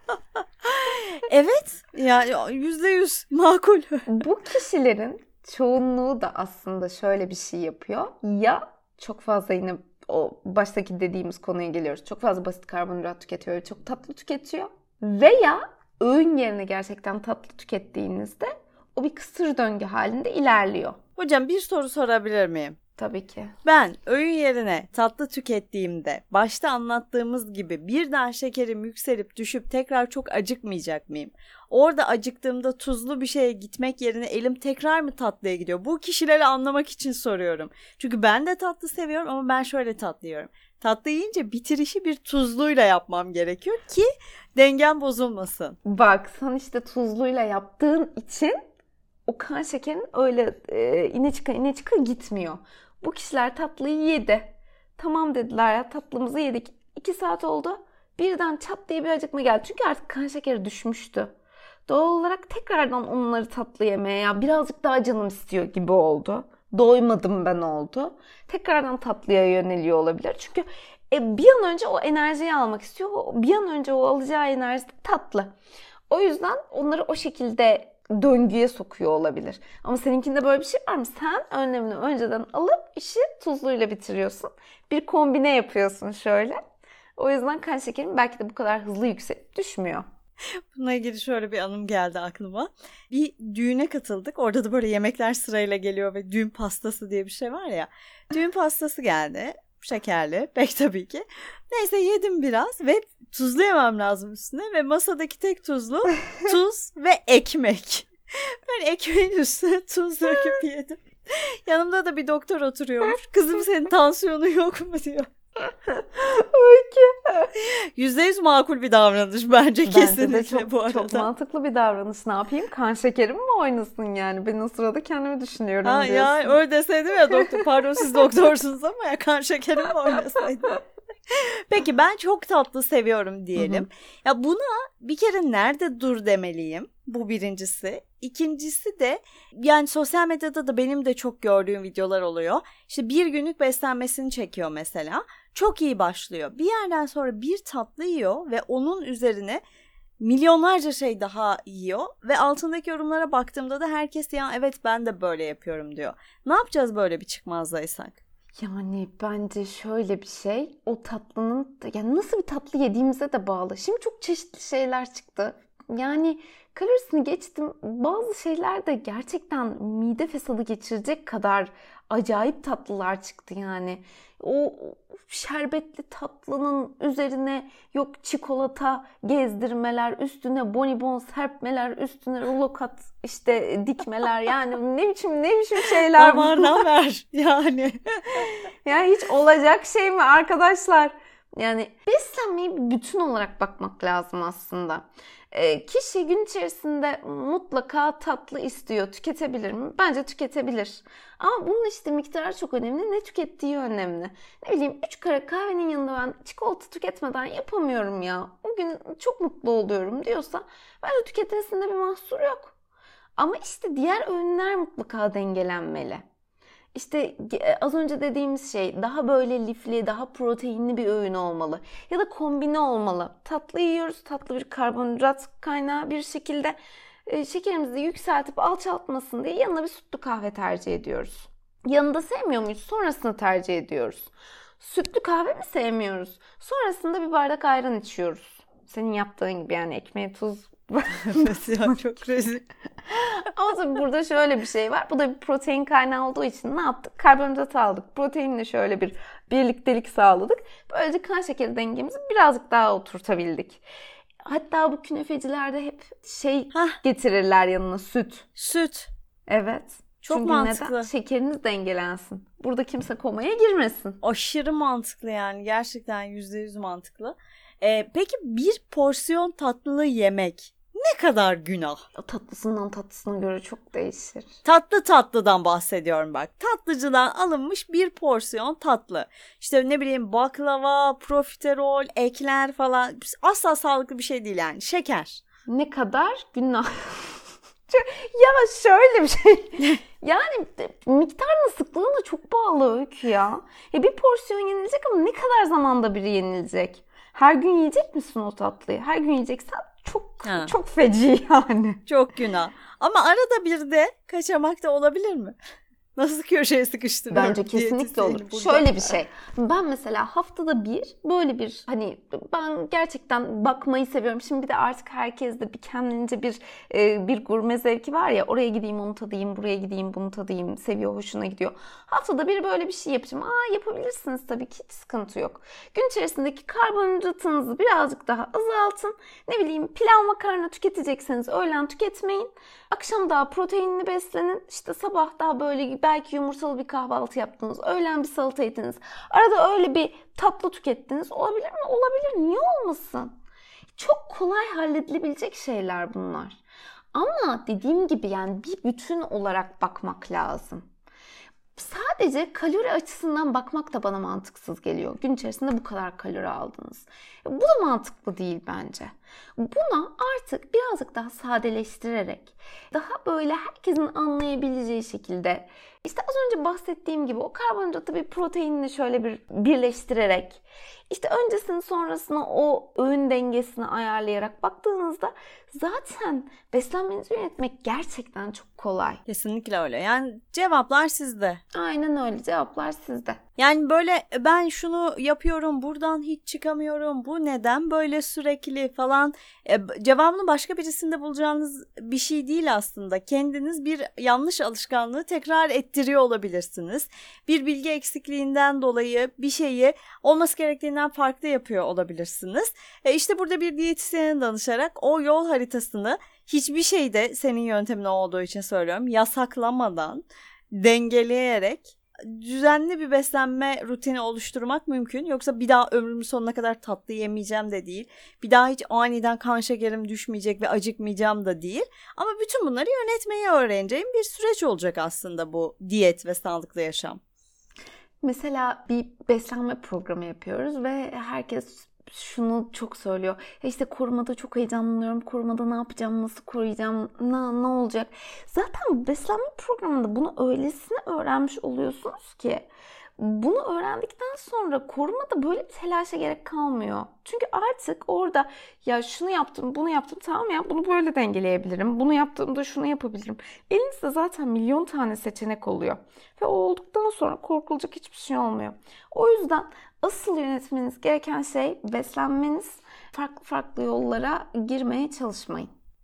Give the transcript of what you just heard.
evet yani yüzde yüz makul. Bu kişilerin çoğunluğu da aslında şöyle bir şey yapıyor. Ya çok fazla yine o baştaki dediğimiz konuya geliyoruz. Çok fazla basit karbonhidrat tüketiyor çok tatlı tüketiyor. Veya öğün yerine gerçekten tatlı tükettiğinizde o bir kısır döngü halinde ilerliyor. Hocam bir soru sorabilir miyim? Tabii ki. Ben öğün yerine tatlı tükettiğimde başta anlattığımız gibi birden şekerim yükselip düşüp tekrar çok acıkmayacak mıyım? Orada acıktığımda tuzlu bir şeye gitmek yerine elim tekrar mı tatlıya gidiyor? Bu kişileri anlamak için soruyorum. Çünkü ben de tatlı seviyorum ama ben şöyle tatlı yiyorum. Tatlı yiyince bitirişi bir tuzluyla yapmam gerekiyor ki dengem bozulmasın. Bak sen işte tuzluyla yaptığın için o kan şekerin öyle e, ine çıka ine çıka gitmiyor. Bu kişiler tatlıyı yedi. Tamam dediler ya tatlımızı yedik. İki saat oldu. Birden çat diye bir acıkma geldi. Çünkü artık kan şekeri düşmüştü. Doğal olarak tekrardan onları tatlı yemeye ya birazcık daha canım istiyor gibi oldu. Doymadım ben oldu. Tekrardan tatlıya yöneliyor olabilir. Çünkü e, bir an önce o enerjiyi almak istiyor. Bir an önce o alacağı enerji tatlı. O yüzden onları o şekilde döngüye sokuyor olabilir. Ama seninkinde böyle bir şey var mı? Sen önlemini önceden alıp işi tuzluyla bitiriyorsun. Bir kombine yapıyorsun şöyle. O yüzden kan şekerin belki de bu kadar hızlı yükselip düşmüyor. Bununla ilgili şöyle bir anım geldi aklıma. Bir düğüne katıldık. Orada da böyle yemekler sırayla geliyor ve düğün pastası diye bir şey var ya. Düğün pastası geldi. Şekerli. Pek tabii ki. Neyse yedim biraz ve tuzlu yemem lazım üstüne ve masadaki tek tuzlu tuz ve ekmek. Ben ekmeğin üstüne tuz döküp yedim. Yanımda da bir doktor oturuyormuş. Kızım senin tansiyonu yok mu diyor. Öykü. Yüzde yüz makul bir davranış bence, Bence kesinlikle çok, bu arada. çok mantıklı bir davranış. Ne yapayım? Kan şekerim mi oynasın yani? Ben o sırada kendimi düşünüyorum Ha, diyorsun. ya öyle deseydim ya doktor pardon siz doktorsunuz ama ya kan şekerim mi oynasaydı. Peki ben çok tatlı seviyorum diyelim. Ya buna bir kere nerede dur demeliyim? Bu birincisi. İkincisi de yani sosyal medyada da benim de çok gördüğüm videolar oluyor. İşte bir günlük beslenmesini çekiyor mesela. Çok iyi başlıyor. Bir yerden sonra bir tatlı yiyor ve onun üzerine milyonlarca şey daha yiyor ve altındaki yorumlara baktığımda da herkes ya evet ben de böyle yapıyorum diyor. Ne yapacağız böyle bir çıkmazdaysak? Yani bence şöyle bir şey, o tatlının yani nasıl bir tatlı yediğimize de bağlı. Şimdi çok çeşitli şeyler çıktı. Yani kalorisini geçtim. Bazı şeyler de gerçekten mide fesadı geçirecek kadar acayip tatlılar çıktı yani. O şerbetli tatlının üzerine yok çikolata gezdirmeler, üstüne bonibon serpmeler, üstüne rulokat işte dikmeler yani ne biçim ne biçim şeyler Damardan ver yani. ya hiç olacak şey mi arkadaşlar? Yani beslenmeyi bir bütün olarak bakmak lazım aslında. E, kişi gün içerisinde mutlaka tatlı istiyor. Tüketebilir mi? Bence tüketebilir. Ama bunun işte miktarı çok önemli. Ne tükettiği önemli. Ne bileyim 3 kara kahvenin yanında ben çikolata tüketmeden yapamıyorum ya. O gün çok mutlu oluyorum diyorsa bence tüketmesinde bir mahsur yok. Ama işte diğer öğünler mutlaka dengelenmeli. İşte e, az önce dediğimiz şey daha böyle lifli, daha proteinli bir öğün olmalı. Ya da kombine olmalı. Tatlı yiyoruz, tatlı bir karbonhidrat kaynağı bir şekilde e, şekerimizi yükseltip alçaltmasın diye yanına bir sütlü kahve tercih ediyoruz. Yanında sevmiyor muyuz? Sonrasını tercih ediyoruz. Sütlü kahve mi sevmiyoruz? Sonrasında bir bardak ayran içiyoruz. Senin yaptığın gibi yani ekmeğe tuz ya çok rezil. Ama tabii burada şöyle bir şey var. Bu da bir protein kaynağı olduğu için ne yaptık? Karbonhidrat aldık. Proteinle şöyle bir birliktelik sağladık. Böylece kan şekeri dengemizi birazcık daha oturtabildik. Hatta bu künefecilerde hep şey Hah. getirirler yanına süt. Süt. Evet. Çok Çünkü mantıklı. Neden? Şekeriniz dengelensin. Burada kimse komaya girmesin. Aşırı mantıklı yani. Gerçekten yüzde yüz mantıklı. Ee, peki bir porsiyon tatlı yemek ne kadar günah? Tatlısından tatlısına göre çok değişir. Tatlı tatlıdan bahsediyorum bak. Tatlıcıdan alınmış bir porsiyon tatlı. İşte ne bileyim baklava, profiterol, ekler falan. Asla sağlıklı bir şey değil yani. Şeker. Ne kadar günah? ya şöyle bir şey. yani miktarına sıklığına çok bağlı öykü ya. ya. Bir porsiyon yenilecek ama ne kadar zamanda biri yenilecek? Her gün yiyecek misin o tatlıyı? Her gün yiyeceksen çok ha. çok feci yani. Çok günah. Ama arada bir de kaçamak da olabilir mi? Nasıl köşeye sıkıştırıyorum? Bence kesinlikle olur. Burada. Şöyle bir şey. Ben mesela haftada bir böyle bir hani ben gerçekten bakmayı seviyorum. Şimdi bir de artık herkeste bir kendince bir e, bir gurme zevki var ya. Oraya gideyim onu tadayım, buraya gideyim bunu tadayım. Seviyor, hoşuna gidiyor. Haftada bir böyle bir şey yapacağım. Aa yapabilirsiniz tabii ki hiç sıkıntı yok. Gün içerisindeki karbonhidratınızı birazcık daha azaltın. Ne bileyim pilav makarna tüketecekseniz öğlen tüketmeyin. Akşam daha proteinli beslenin. İşte sabah daha böyle belki yumurtalı bir kahvaltı yaptınız. Öğlen bir salata yediniz. Arada öyle bir tatlı tükettiniz. Olabilir mi? Olabilir. Niye olmasın? Çok kolay halledilebilecek şeyler bunlar. Ama dediğim gibi yani bir bütün olarak bakmak lazım. Sadece kalori açısından bakmak da bana mantıksız geliyor. Gün içerisinde bu kadar kalori aldınız. Bu da mantıklı değil bence. Buna artık birazcık daha sadeleştirerek, daha böyle herkesin anlayabileceği şekilde işte az önce bahsettiğim gibi o karbonhidratı bir proteinle şöyle bir birleştirerek işte öncesini sonrasını o öğün dengesini ayarlayarak baktığınızda zaten beslenmenizi yönetmek gerçekten çok kolay. Kesinlikle öyle. Yani cevaplar sizde. Aynen öyle. Cevaplar sizde. Yani böyle ben şunu yapıyorum buradan hiç çıkamıyorum bu neden böyle sürekli falan e, cevabını başka birisinde bulacağınız bir şey değil aslında. Kendiniz bir yanlış alışkanlığı tekrar ettiriyor olabilirsiniz. Bir bilgi eksikliğinden dolayı bir şeyi olması gerektiğinden farklı yapıyor olabilirsiniz. E işte burada bir diyetisyene danışarak o yol haritasını hiçbir şeyde senin yöntemin olduğu için söylüyorum yasaklamadan dengeleyerek düzenli bir beslenme rutini oluşturmak mümkün. Yoksa bir daha ömrümün sonuna kadar tatlı yemeyeceğim de değil. Bir daha hiç aniden kan şekerim düşmeyecek ve acıkmayacağım da değil. Ama bütün bunları yönetmeyi öğreneceğim bir süreç olacak aslında bu diyet ve sağlıklı yaşam. Mesela bir beslenme programı yapıyoruz ve herkes şunu çok söylüyor. Ya işte korumada çok heyecanlanıyorum. Korumada ne yapacağım, nasıl koruyacağım, ne, ne olacak? Zaten beslenme programında bunu öylesine öğrenmiş oluyorsunuz ki bunu öğrendikten sonra korumada böyle bir telaşa gerek kalmıyor. Çünkü artık orada ya şunu yaptım, bunu yaptım tamam ya bunu böyle dengeleyebilirim. Bunu yaptığımda şunu yapabilirim. Elinizde zaten milyon tane seçenek oluyor. Ve o olduktan sonra korkulacak hiçbir şey olmuyor. O yüzden asıl yönetmeniz gereken şey beslenmeniz. Farklı farklı yollara girmeye çalışmayın.